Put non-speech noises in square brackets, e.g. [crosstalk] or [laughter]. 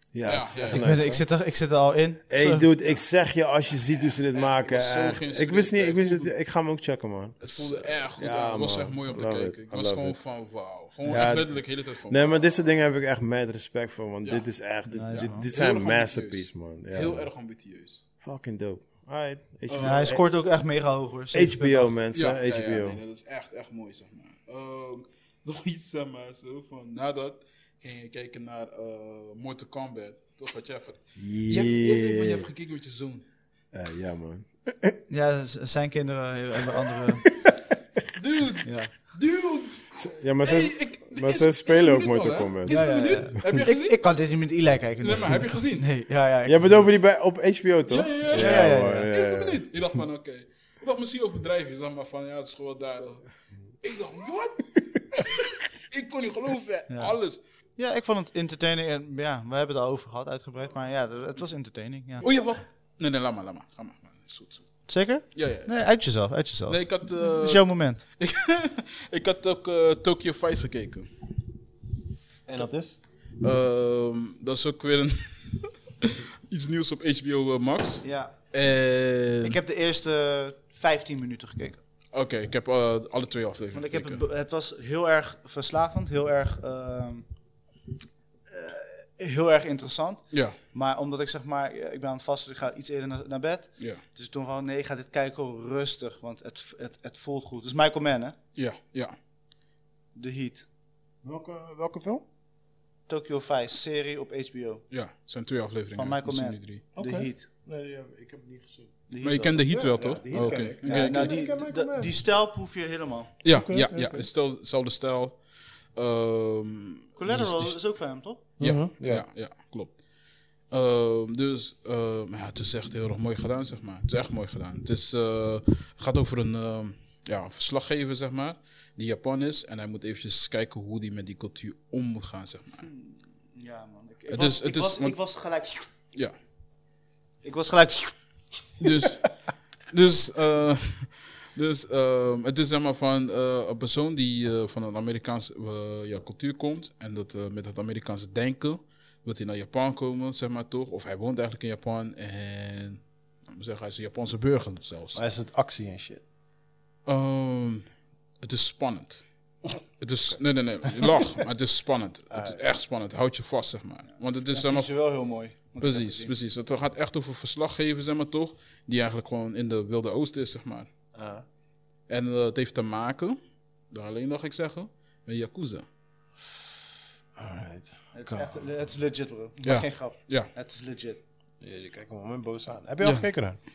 Ja, Ja, het is ja, echt ja. Ik, nice, ben, hè? ik, zit er, ik zit er al in. Hey Zo. dude, ik zeg je als je ziet hoe ze dit maken. was zo eh, ik geïnspireerd, wist niet, hè. ik, wist Voelde- het, ik ga hem ook checken, man. Het voelde erg goed Ja, aan. Het was man. echt mooi om te Love kijken. it. Ik I was love gewoon it. van wauw. Gewoon Ja, echt het- letterlijk de hele tijd van Nee, maar wauw. dit soort dingen heb ik echt mad respect voor, want Oh, Ja. dit is echt, dit, Nice, dit, man. dit Heel zijn erg masterpieces, man. ambitieus. Ja, Heel man. erg ambitieus. Fucking dope. Alright. HBO, Ja, hij scoort ook echt mega hoog hoor. HBO mensen, ja, HBO. Ja, ja, nee, dat is echt, echt mooi, zeg maar. Ehm, [laughs] nog iets, zeg maar, zo van nadat ging je kijken naar eh Mortal Kombat. Toch wat jij hebt. Je hebt, je hebt- je hebt gekeken met je zoon. Eh, ja, man. Ja, z- zijn kinderen hebben [laughs] andere. Dude, ja. dude! Ja, maar ze, Hey, ik, maar is- ze is spelen een ook minuut Mortal al, hè? Kombat. Is het Ja, een ja, ja. minuut? Heb je gezien? Ik kan dit niet met Eli kijken. Nee, maar heb je gezien? [laughs] Nee, ja, ja. ik- Jij bent over die bij, op HBO, toch? Ja, ja, ja, ja, ja, man, ja. Is het een minuut? Ik dacht van, oké. Ik dacht, misschien overdrijf je, zeg maar, van ja, het is gewoon daar. hoor. Ik dacht, wat? [laughs] ik kon niet geloven, Ja. alles. Ja, ik vond het entertaining. En ja, we hebben het al over gehad, uitgebreid. Maar ja, het was entertaining. Ja. Oh ja, wacht. Nee, nee, laat maar, laat maar. Ga maar, man. Zoet, zoet. Zeker? Ja, ja. Nee, uit jezelf, uit jezelf. Nee, ik had, eh, Het is jouw moment. [laughs] ik had ook eh, Tokyo Vice gekeken. En dat is? Ehm, dat is ook weer een [laughs] iets nieuws op HBO eh, Max. Ja. En... Ik heb de eerste 15 minuten gekeken. Oké, ik heb eh, alle twee Want afleveringen ik heb het, gekeken. be- het was heel erg verslavend, heel erg, ehm, eh, heel erg interessant. Ja, Maar omdat ik zeg maar, eh, ik ben aan het vasten, dus ik ga iets eerder naar, naar bed. ja, Dus toen van, nee, ik ga dit kijken oh, rustig, want het, het, het voelt goed. Dus Michael Mann, hè? ja, ja. The Heat. Welke, welke film? Tokyo Vice, serie op HBO. Ja, het zijn twee afleveringen. Van Michael dat zijn Mann. die drie. Oké. The Heat. Nee, ik heb het niet gezien. The Heat Maar je wel. kent de Heat wel, Ja, toch? Oh, de Heat Oké, ken ik. oké, Ja, oké. nou, ik die, ken Michael da- Mann. die stijl hoef je helemaal. Ja, Oké, ja, oké, ja. oké. Stel, hetzelfde stijl. Ehm, Collateral dus die- is ook van hem, toch? ja, Mhm, ja. ja. ja, klopt. Ehm, dus ehm, ja, het is echt heel erg mooi gedaan, zeg maar. Het is echt mooi gedaan. Het is, eh, het gaat over een, ehm, ja, een verslaggever, zeg maar, die Japan is. En hij moet eventjes kijken hoe die met die cultuur om moet gaan, zeg maar. Ja, man. Ik, ik Het was, is- ik, het is- was, want- ik was gelijk... Ja, Ik was gelijk... dus, dus, eh, dus ehm, het is zeg maar van eh, een persoon die eh, van een Amerikaanse eh, ja, cultuur komt en dat eh, met het Amerikaanse denken wil hij naar Japan komen, zeg maar toch? Of hij woont eigenlijk in Japan en laat me zeggen, hij is een Japanse burger zelfs. is het actie en shit? Ehm, het is spannend. Het is, nee, nee, nee, lach, maar het is spannend. Het is echt spannend, houd je vast, zeg maar. Want het is, zeg maar, is wel heel mooi. precies, precies. Het gaat echt over verslaggevers, zeg maar toch? Die eigenlijk gewoon in de Wilde Oosten is, zeg maar. En eh, het heeft te maken, daar alleen nog ik zeggen, met Yakuza. Alright. Het is, echt, het is legit, bro. Ik Ja. maak Geen grap. Ja. Het is legit. Je kijkt me moment boos aan. Heb je al Ja. gekeken dan?